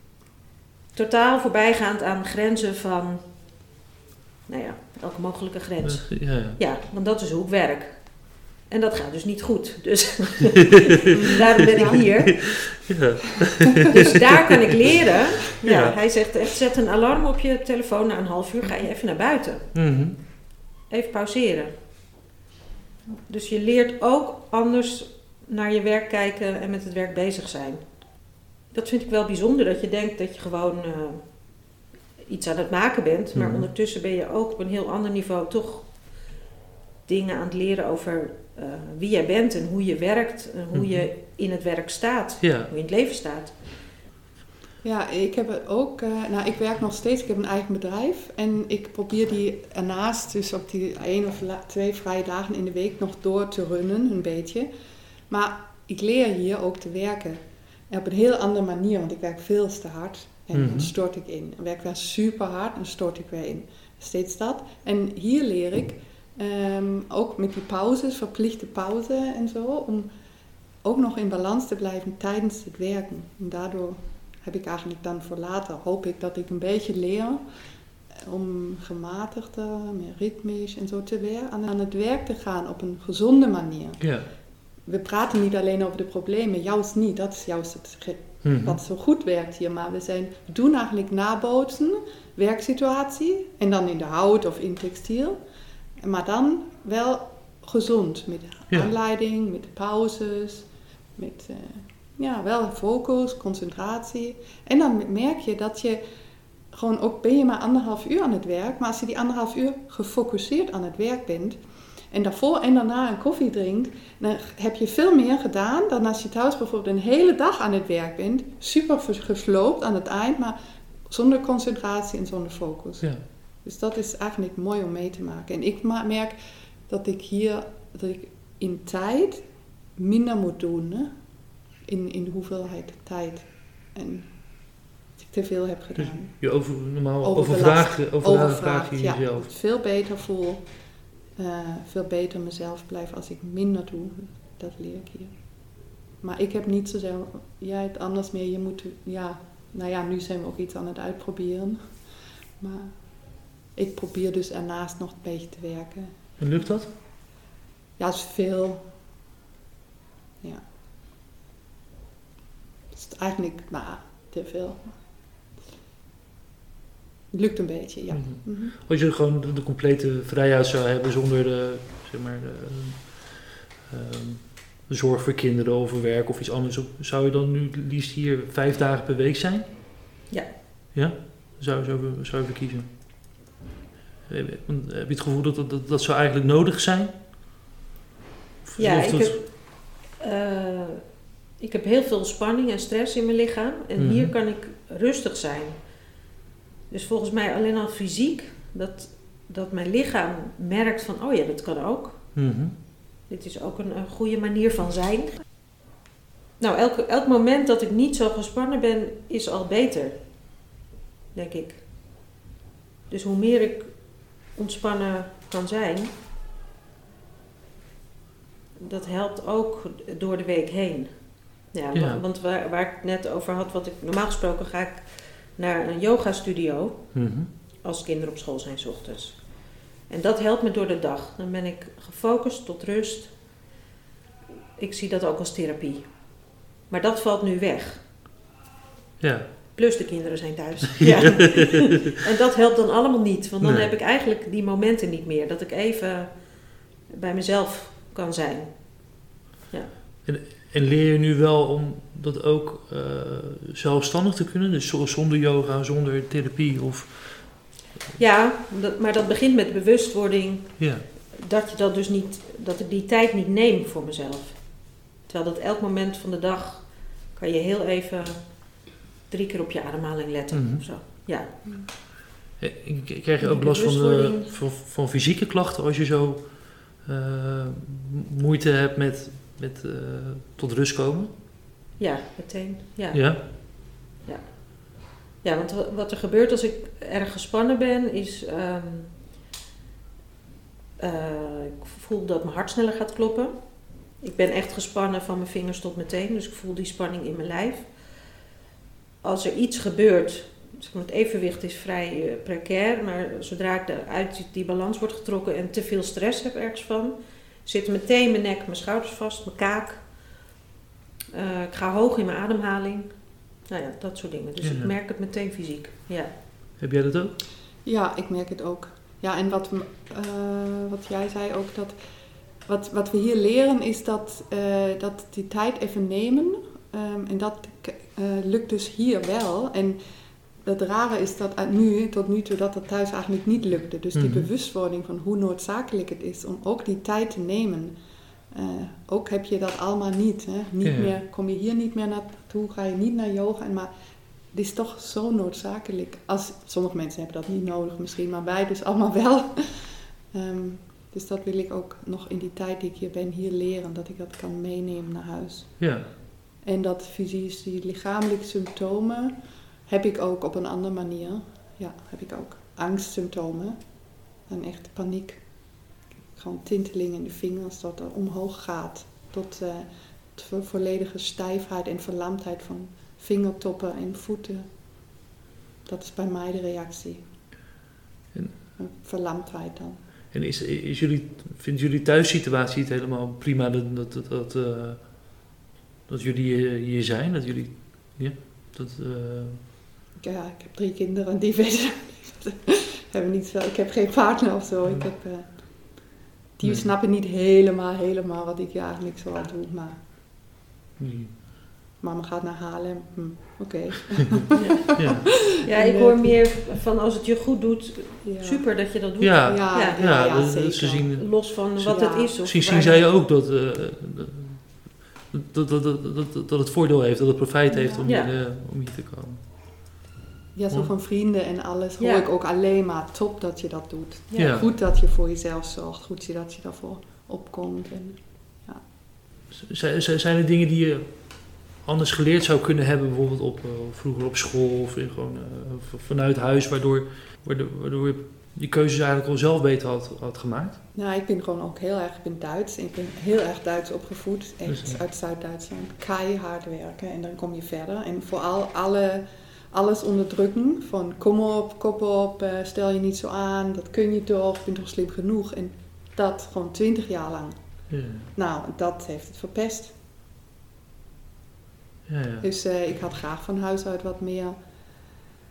Totaal voorbijgaand aan grenzen van, nou ja, elke mogelijke grens. Ja, ja. Ja, want dat is hoe ik werk. En dat gaat dus niet goed. Dus daarom ben ik hier. Ja. Dus daar kan ik leren. Ja, Ja. Hij zegt echt, zet een alarm op je telefoon. Na een half uur ga je even naar buiten. Mhm. Even pauzeren. Dus je leert ook anders naar je werk kijken en met het werk bezig zijn. Dat vind ik wel bijzonder, dat je denkt dat je gewoon eh, iets aan het maken bent. Maar Mhm. ondertussen ben je ook op een heel ander niveau toch dingen aan het leren over eh, wie jij bent en hoe je werkt. En hoe Mhm. je in het werk staat. Ja. Hoe je in het leven staat. Ja, ik heb het ook. eh, nou, ik werk nog steeds. Ik heb een eigen bedrijf. En ik probeer die ernaast, dus op die één of twee vrije dagen in de week, nog door te runnen, een beetje. Maar ik leer hier ook te werken. En op een heel andere manier, want ik werk veel te hard. En Mhm. dan stort ik in. Ik werk weer super hard en stort ik weer in. Steeds dat. En hier leer ik ehm, ook met die pauzes, verplichte pauze en zo, om ook nog in balans te blijven tijdens het werken. En daardoor heb ik eigenlijk dan voor later, hoop ik dat ik een beetje leer om gematigder, meer ritmisch en zo te weer aan, het werk te gaan op een gezonde manier. Ja. We praten niet alleen over de problemen, juist niet. Dat is juist het, Mhm. wat zo goed werkt hier. Maar we, zijn, we doen eigenlijk nabootsen, werksituatie. En dan in de hout of in textiel. Maar dan wel gezond. Met Ja. aanleiding, met pauzes. Met eh, ja, wel focus, concentratie. En dan merk je dat je gewoon ook ben je maar anderhalf uur aan het werk. Maar als je die anderhalf uur gefocust aan het werk bent. En daarvoor en daarna een koffie drinkt, dan heb je veel meer gedaan dan als je thuis bijvoorbeeld een hele dag aan het werk bent. Super gesloopt aan het eind, maar zonder concentratie en zonder focus. Ja. Dus dat is eigenlijk mooi om mee te maken. En ik merk dat ik hier, dat ik in tijd minder moet doen. Hè? In, in hoeveelheid tijd. En dat ik te veel heb Dus gedaan. je over, normaal Overbelast. overvraagt, overvraagt Overvraagd, je ja. jezelf. Veel beter voel. eh, veel beter mezelf blijf als ik minder doe. Dat leer ik hier. Maar ik heb niet zo zelf, jij het anders meer. Je moet, ja, nou ja, nu zijn we ook iets aan het uitproberen. Maar ik probeer dus ernaast nog een beetje te werken. En lukt dat? Ja, het is veel. Ja. Het is eigenlijk, nou, te veel. Het lukt een beetje, ja. Mhm. Mhm. Als je gewoon de, de complete vrijheid zou hebben zonder de, zeg maar, de, ehm, de zorg voor kinderen of werk of iets anders, zou je dan nu liefst hier vijf dagen per week zijn? Ja. Ja? Zou, zou, je- zou je voor kiezen? Heb je heb je het gevoel dat dat, zou eigenlijk nodig zijn? Of- Ja, ik dat- heb, eh, ik heb heel veel spanning en stress in mijn lichaam. En Mhm. hier kan ik rustig zijn. Dus volgens mij alleen al fysiek, dat, dat mijn lichaam merkt van, oh ja, dat kan ook. Mhm. Dit is ook een, een goede manier van zijn. Nou, elk, elk moment dat ik niet zo gespannen ben, is al beter. Denk ik. Dus hoe meer ik ontspannen kan zijn, dat helpt ook door de week heen. Ja, Ja. wa- want waar, waar ik het net over had, wat ik normaal gesproken ga ik naar een yoga studio Mhm. als kinderen op school zijn 's ochtends. En dat helpt me door de dag. Dan ben ik gefocust tot rust. Ik zie dat ook als therapie. Maar dat valt nu weg. Ja. Plus de kinderen zijn thuis. Ja. en dat helpt dan allemaal niet. Want dan Nee. heb ik eigenlijk die momenten niet meer. Dat ik even bij mezelf kan zijn. En leer je nu wel om dat ook eh, zelfstandig te kunnen? Dus zo- zonder yoga, zonder therapie of... Ja, dat, maar dat begint met bewustwording Ja. dat je dat dus niet, dat ik die tijd niet neem voor mezelf. Terwijl dat elk moment van de dag kan je heel even drie keer op je ademhaling letten of zo. Ja. Eh, k- Krijg je ook last van, de, van, van fysieke klachten als je zo eh, moeite hebt met, met eh, tot rust komen? ja, meteen. Ja. Ja? Ja, want wa- wat er gebeurt als ik erg gespannen ben, is. ehm, eh, ik voel dat mijn hart sneller gaat kloppen. Ik ben echt gespannen van mijn vingers tot mijn teen, dus ik voel die spanning in mijn lijf. Als er iets gebeurt, zeg maar, het evenwicht is vrij eh, precair, maar zodra ik uit die balans word getrokken en te veel stress heb ergens van, zitten meteen mijn nek, mijn schouders vast, mijn kaak. Eh, ik ga hoog in mijn ademhaling. Nou ja, dat soort dingen. Dus Ja. ik merk het meteen fysiek. Ja. Heb jij dat ook? Ja, ik merk het ook. Ja, en wat, eh, wat jij zei ook, dat wat, wat we hier leren is dat, eh, dat die tijd even nemen. Ehm, en dat eh, lukt dus hier wel. En het rare is dat nu, tot nu toe dat het thuis eigenlijk niet lukte. Dus die Mhm. bewustwording van hoe noodzakelijk het is om ook die tijd te nemen. Eh, ook heb je dat allemaal niet. Hè? niet Ja. meer, kom je hier niet meer naartoe, ga je niet naar yoga. En maar het is toch zo noodzakelijk. Als, sommige mensen hebben dat niet nodig misschien, maar wij dus allemaal wel. Ehm, dus dat wil ik ook nog in die tijd die ik hier ben, hier leren. Dat ik dat kan meenemen naar huis. Ja. En dat fysisch, die lichamelijke symptomen heb ik ook op een andere manier. Ja, heb ik ook angstsymptomen. En echt paniek. Gewoon tinteling in de vingers dat er omhoog gaat. Tot, tot vo- volledige stijfheid en verlamdheid van vingertoppen en voeten. Dat is bij mij de reactie. En- Verlamdheid dan. En is, is jullie, vindt jullie thuissituatie het helemaal prima dat, dat, dat, dat, eh, dat jullie eh, hier zijn? Dat jullie, ja, dat, eh, Ja, ik heb drie kinderen die weten hebben niet veel. Ik heb geen partner of zo. Ik heb, eh, die Nee. snappen niet helemaal, helemaal wat ik eigenlijk zo al doe. Maar die- mama gaat naar Haarlem. Hm, Oké. ja, Ja, ik hoor meer van als het je goed doet, Ja. super dat je dat doet. ja, Ja, Ja, ja, ja, ja, dat- zeker. ze zien, Los van wat Ja. het is. Of Misschien zien zij ook dat, eh, dat, dat, dat, dat, het voordeel heeft, dat het profijt heeft om, Ja. hier, eh, om hier te komen. Ja, zo Ja. van vrienden en alles hoor Ja. ik ook alleen maar top dat je dat doet. Ja. Goed dat je voor jezelf zorgt. Goed dat je daarvoor opkomt. En, z- Zijn er dingen die je anders geleerd zou kunnen hebben, bijvoorbeeld op, eh, vroeger op school of in gewoon, eh, vanuit huis, waardoor, waardoor, waardoor je die keuzes eigenlijk al zelf beter had, had gemaakt? nou, ik ben gewoon ook heel erg, ik ben Duits. Ik ben heel erg Duits opgevoed. Echt Dus, eh, uit Zuid-Duitsland. Keihard werken en dan kom je verder. En vooral alle, alles onderdrukken. Van kom op, kop op, eh, stel je niet zo aan. Dat kun je toch, je bent toch slim genoeg. En dat gewoon twintig jaar lang. Ja, Nou, dat heeft het verpest. ja, ja. Dus eh, ik had graag van huis uit wat meer